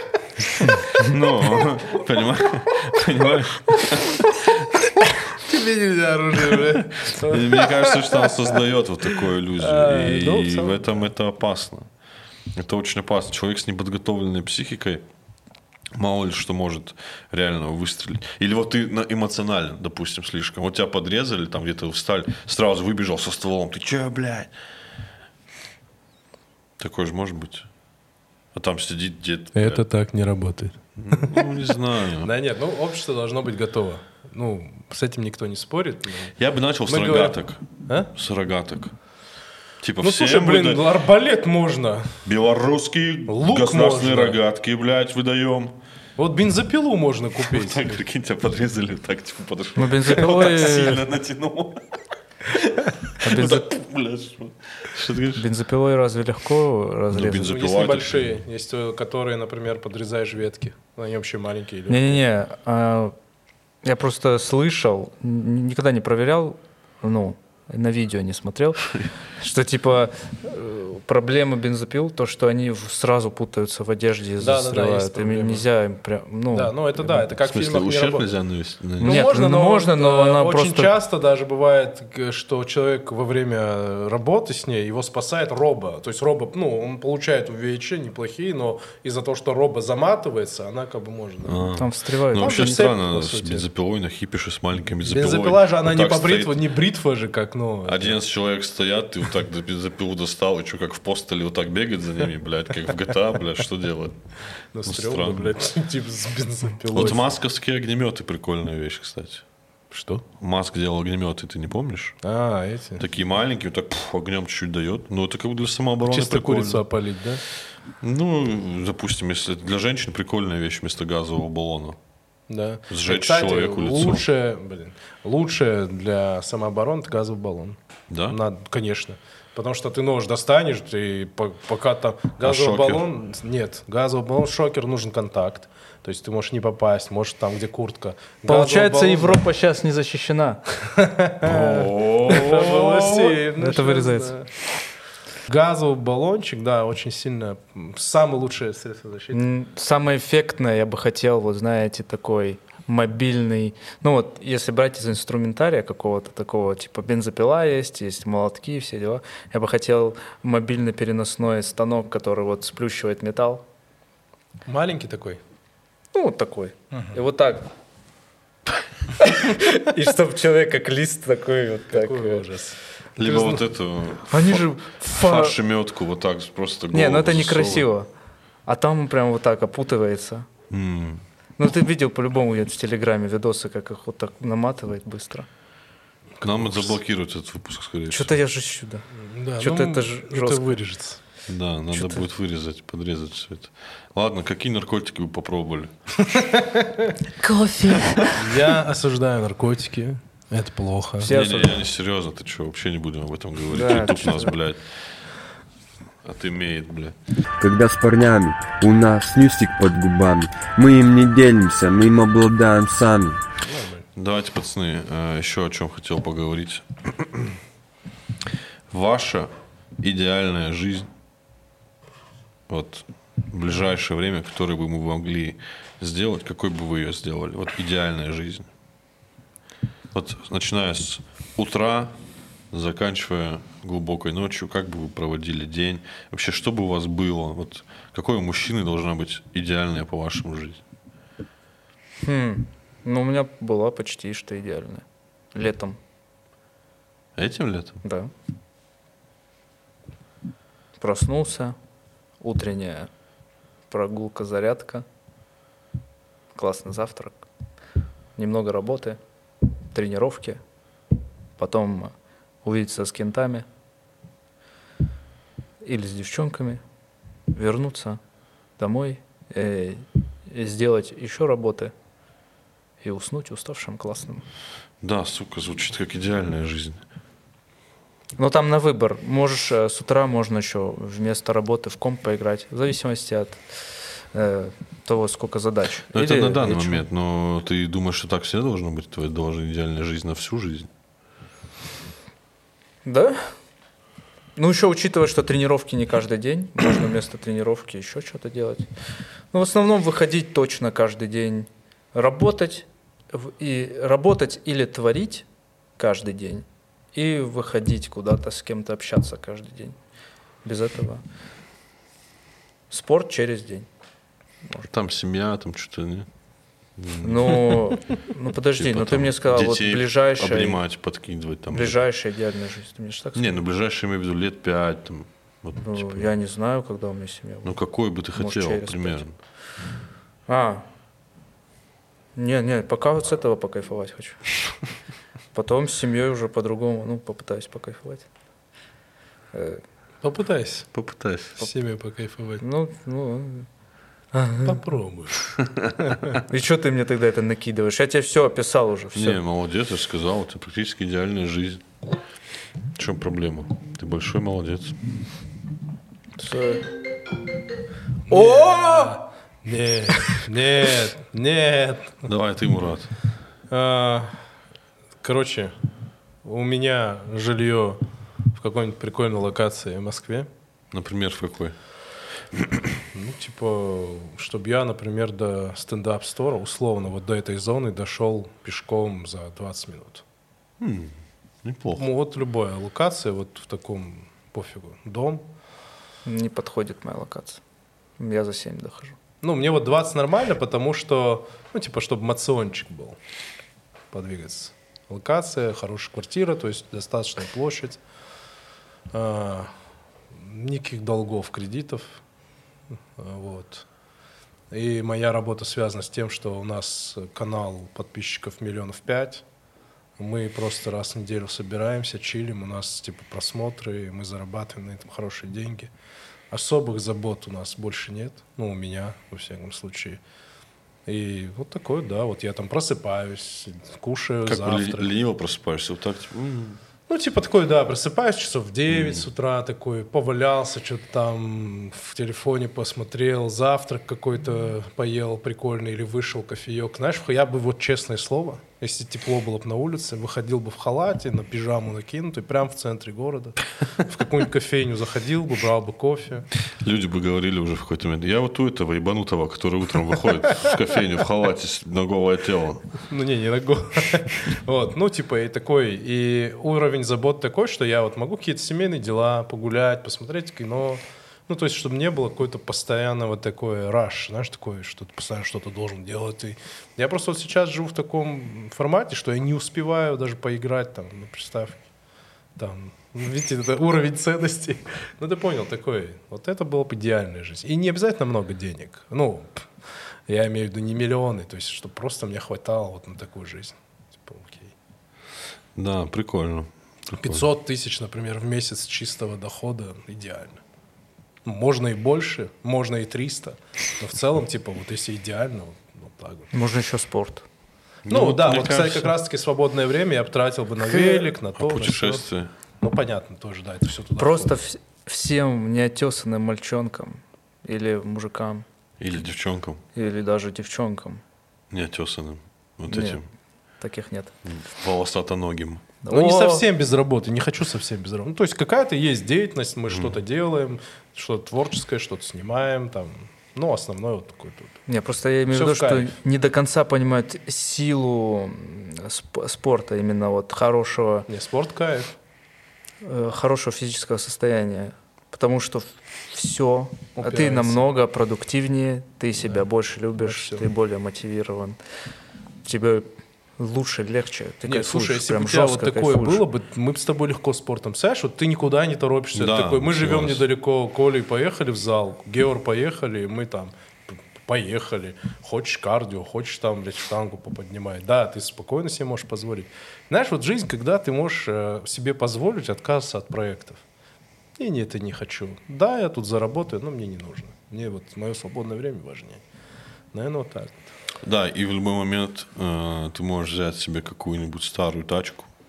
Ну, понимаешь? Понимаешь? Тебе нельзя оружие, И Мне кажется, что он создает вот такую А, иллюзию. ну, в И целом, в этом это опасно. Это очень опасно. Человек с неподготовленной психикой мало ли что может реально выстрелить. Или вот ты на- эмоционален, допустим, слишком. Вот тебя подрезали, там где-то встали, сразу выбежал со стволом. Ты че, блядь? Такое же может быть. А там сидит дед. блядь. так не работает. Ну, не знаю. Да нет, ну общество должно быть готово. Ну, с этим никто не спорит. но- Я бы начал с Мы говорим- рогаток. А? С рогаток. Типа, Ну, всем слушай, блин, выдать- арбалет можно. Белорусские Лук государственные можно. рогатки, блядь, выдаем. Вот бензопилу можно купить. Так, прикинь, тебя подрезали, так, типа, подошел. Ну, бензопилой, Сильно натянул. а бензо- Блядь, что- что ты говоришь? бензопилой разве легко разрезать? бензо- Ну, Есть Запивать небольшие, есть э, которые, например, подрезаешь ветки. Но Они вообще маленькие. или- Не-не-не, а, я просто слышал, н- никогда не проверял, ну, на видео не смотрел, что типа э, проблема бензопил, то, что они в- сразу путаются в одежде и Да-да-да, есть застревают. Им проблема. нельзя им прям, ну... Да, ну это да, это В как в смысле, фильмах не ущерб работает. нельзя нанести? Ну, Нет, ну, можно, но э, она очень просто- часто даже бывает, г- что человек во время работы с ней его спасает роба. То есть роба, ну, он получает увечья неплохие, но из-за того, что роба заматывается, она как бы может. да. Там встревают. Ну, вообще же цепь, странно, по с сути. бензопилой на хипише с маленьким бензопилой. Бензопила же, она Вот не так по стоит. А, бритву, не бритва же, как, ну. это- 11 человек стоят, ты вот так до бензопилу достал, и что, как в постеле вот так бегать за ними, блядь, как в GTA, блядь, что делать? Ну, Ну, стрёмно, странно. блядь, типа с бензопилой. Вот масковские огнеметы прикольная вещь, кстати. Что? Маск делал огнеметы, ты не помнишь? А, эти. Такие маленькие, вот так пф, огнем чуть-чуть дает. Ну, это как бы для самообороны Чисто прикольно. курицу опалить, да? Ну, допустим, если это для женщин прикольная вещь вместо газового баллона. Да. Сжечь Кстати, человеку лицо. Лучше, блин, лучше для самообороны это газовый баллон. Да? Надо, конечно. Потому что ты нож достанешь, ты по- пока там газовый шокер? баллон... Нет, газовый баллон, шокер нужен контакт. То есть ты можешь не попасть, может там, где куртка. Газовый Получается, баллон- Европа сейчас не защищена. Это было сильно, Это щас, вырезается. да. Газовый баллончик, да, очень сильно. м, Самое лучшее средство защиты. М, Самое эффектное я бы хотел, вот знаете, такой мобильный. Ну вот, если брать из инструментария какого-то такого, типа бензопила есть, есть молотки и все дела, я бы хотел мобильно переносной станок, который вот сплющивает металл. Маленький такой. Ну, вот такой. И вот так. И чтобы человек как лист такой вот так. э, Какой ужас. Либо вот эту Они же фа- фаршеметку вот так просто Не, ну голову это засовывают. некрасиво. А там прям вот так опутывается. Ну ты видел по-любому где-то в Телеграме видосы, как их вот так наматывает быстро. Нам это заблокируют этот выпуск, скорее всего. Что-то я же сюда. Да, Чё-то ну, это ж- Это жёстко. вырежется. Да, надо будет вырезать, подрезать все это. Ладно, какие наркотики вы попробовали? Кофе. Я осуждаю наркотики. Это плохо. Все не, осуждают. не, не, серьезно, ты что, вообще не будем об этом говорить. Да, Ютуб нас, блядь. Отымеет, блядь. Когда с парнями у нас нюсик под губами, мы им не делимся, мы им обладаем сами. Давайте, пацаны, э, еще о чем хотел поговорить. Ваша идеальная жизнь, вот в ближайшее время, которое бы мы могли сделать, какой бы вы ее сделали? Вот идеальная жизнь. Вот начиная с утра, заканчивая глубокой ночью, как бы вы проводили день? Вообще, что бы у вас было? Вот какой у мужчины должна быть идеальная по вашему жизни? Ну у меня была почти что идеальная. Летом, Этим летом? да. Проснулся, утренняя прогулка, зарядка, классный завтрак, немного работы, тренировки, потом увидеться с кентами или с девчонками, вернуться домой, э, и сделать еще работы и уснуть уставшим классным. Да, сука, звучит как идеальная жизнь. Но Ну, там на выбор. Можешь э, с утра можно еще вместо работы в комп поиграть, в зависимости от э, того, сколько задач. Но Ну, это Или на данный вечером. момент, но ты думаешь, что так всегда должно быть? Твоя должна идеальная жизнь на всю жизнь? Да. Ну, еще учитывая, что тренировки не каждый день, можно вместо тренировки еще что-то делать. Но в основном выходить точно каждый день, работать, в- и работать или творить каждый день, и выходить куда-то с кем-то общаться каждый день. Без этого. Спорт через день. Там семья, там что-то, не? Ну, ну подожди, Типа ну ты там мне сказал, вот детей ближайшая, Обнимать, подкидывать там. ближайшая идеальная жизнь. Ты мне же так Не, сказал? ну ближайшие, я имею в виду, лет пять, там. Вот, Ну, типа, я не знаю, когда у меня семья будет. ну, какой бы ты может, хотел, через пять. примерно? Ну. А. Не, не, пока вот с этого покайфовать хочу. Потом с семьей уже по-другому, ну, попытаюсь покайфовать. Э, Попытайся Попытайся. с семьей покайфовать. Ну, ну. Попробуй. И что ты мне тогда это накидываешь? Я тебе все описал уже, Не, все. молодец, я же сказал, у тебя практически идеальная жизнь. В чем проблема? Ты большой молодец. Нет, нет, нет. Давай, ты, Мурат. А, Короче, у меня жилье в какой-нибудь прикольной локации в Москве. Например, в какой? Ну, типа, чтобы я, например, до стендап-стора, условно, вот до этой зоны дошел пешком за 20 минут. Неплохо. Ну, вот любая локация, вот в таком, пофигу, дом. Не подходит моя локация. Я за 7 дохожу. Ну, мне вот 20 нормально, потому что, ну, типа, чтобы мациончик был, подвигаться. Локация, хорошая квартира, то есть достаточная площадь. А, никаких долгов, кредитов. А, Вот. И моя работа связана с тем, что у нас канал подписчиков миллионов пять. Мы просто раз в неделю собираемся, чилим, у нас типа просмотры, мы зарабатываем на этом хорошие деньги. Особых забот у нас больше нет, ну у меня, во всяком случае. И вот такое, да, вот я там просыпаюсь, кушаю Как бы завтрак. ле- лениво просыпаешься, вот так, типа, м, Ну, Ну, типа такой, да, просыпаюсь часов в 9 с утра, такой, повалялся, что-то там в телефоне посмотрел, завтрак какой-то поел прикольный или вышел кофеек. Знаешь, я бы, вот честное слово, если тепло было бы на улице, выходил бы в халате, на пижаму накинутый, прям в центре города, в какую-нибудь кофейню заходил бы, брал бы кофе. Люди бы говорили уже в какой-то момент, я вот у этого ебанутого, который утром выходит в кофейню в халате с- на голое тело. Ну, не, не на голову. Вот, ну, типа, и такой. И уровень забот такой, что я вот могу какие-то семейные дела погулять, посмотреть кино. Ну, то есть, чтобы не было какой-то постоянного такой раш, знаешь, такой, что ты постоянно что-то должен делать. И я просто вот сейчас живу в таком формате, что я не успеваю даже поиграть там на приставке. Там, ну, видите, это уровень ценностей. Ну, ты понял, такой. Вот это было бы идеальная жизнь. И не обязательно много денег. Ну, пф, я имею в виду не миллионы, то есть, чтобы просто мне хватало вот на такую жизнь. Типа, окей. Да, прикольно. Прикольно. 500 тысяч, например, в месяц чистого дохода идеально. Ну, Можно и больше, можно и 300, но в целом, типа, вот если идеально, вот, ну, вот так вот. Можно еще спорт. Ну, вот да, мне вот, кстати, кажется- как раз-таки свободное время я бы тратил бы на велик, на то, А на сё. путешествия? Ну, понятно, тоже, да, это все туда. Просто входит. вс- всем неотесанным мальчонкам или мужикам, Или девчонкам или даже девчонкам, неотесанным. Вот Нет. этим таких нет. волосатоногим. Ну, не О, совсем без работы, не хочу совсем без работы. Ну, то есть какая-то есть деятельность, мы что-то делаем, что-то творческое, что-то снимаем, там, ну, основное вот такое тут. Не, просто я имею в Всё виду, в что кайф. не до конца понимают силу м, сп- спорта, именно вот хорошего, Не, спорт кайф. э, хорошего физического состояния. Потому что все, а ты Упирается. намного продуктивнее, ты себя больше любишь, всё. ты более мотивирован, тебе лучше, легче. Ты Нет, слушай, кайфуешь, если бы прям у тебя вот жёстко такое кайфуешь. было бы, мы бы с тобой легко спортом. Знаешь, вот ты никуда не торопишься. Да, ты такой, мы живем согласен. недалеко, Колей поехали в зал, Геор поехали, и мы там п- поехали. Хочешь кардио, хочешь там, блядь, штангу поподнимай. Да, ты спокойно себе можешь позволить. Знаешь, вот жизнь, когда ты можешь э, себе позволить отказаться от проектов. И нет, это не хочу. Да, я тут заработаю, но мне не нужно. Мне вот мое свободное время важнее. Наверное, вот так. Да, и в любой момент э, ты можешь взять себе какую-нибудь старую тачку.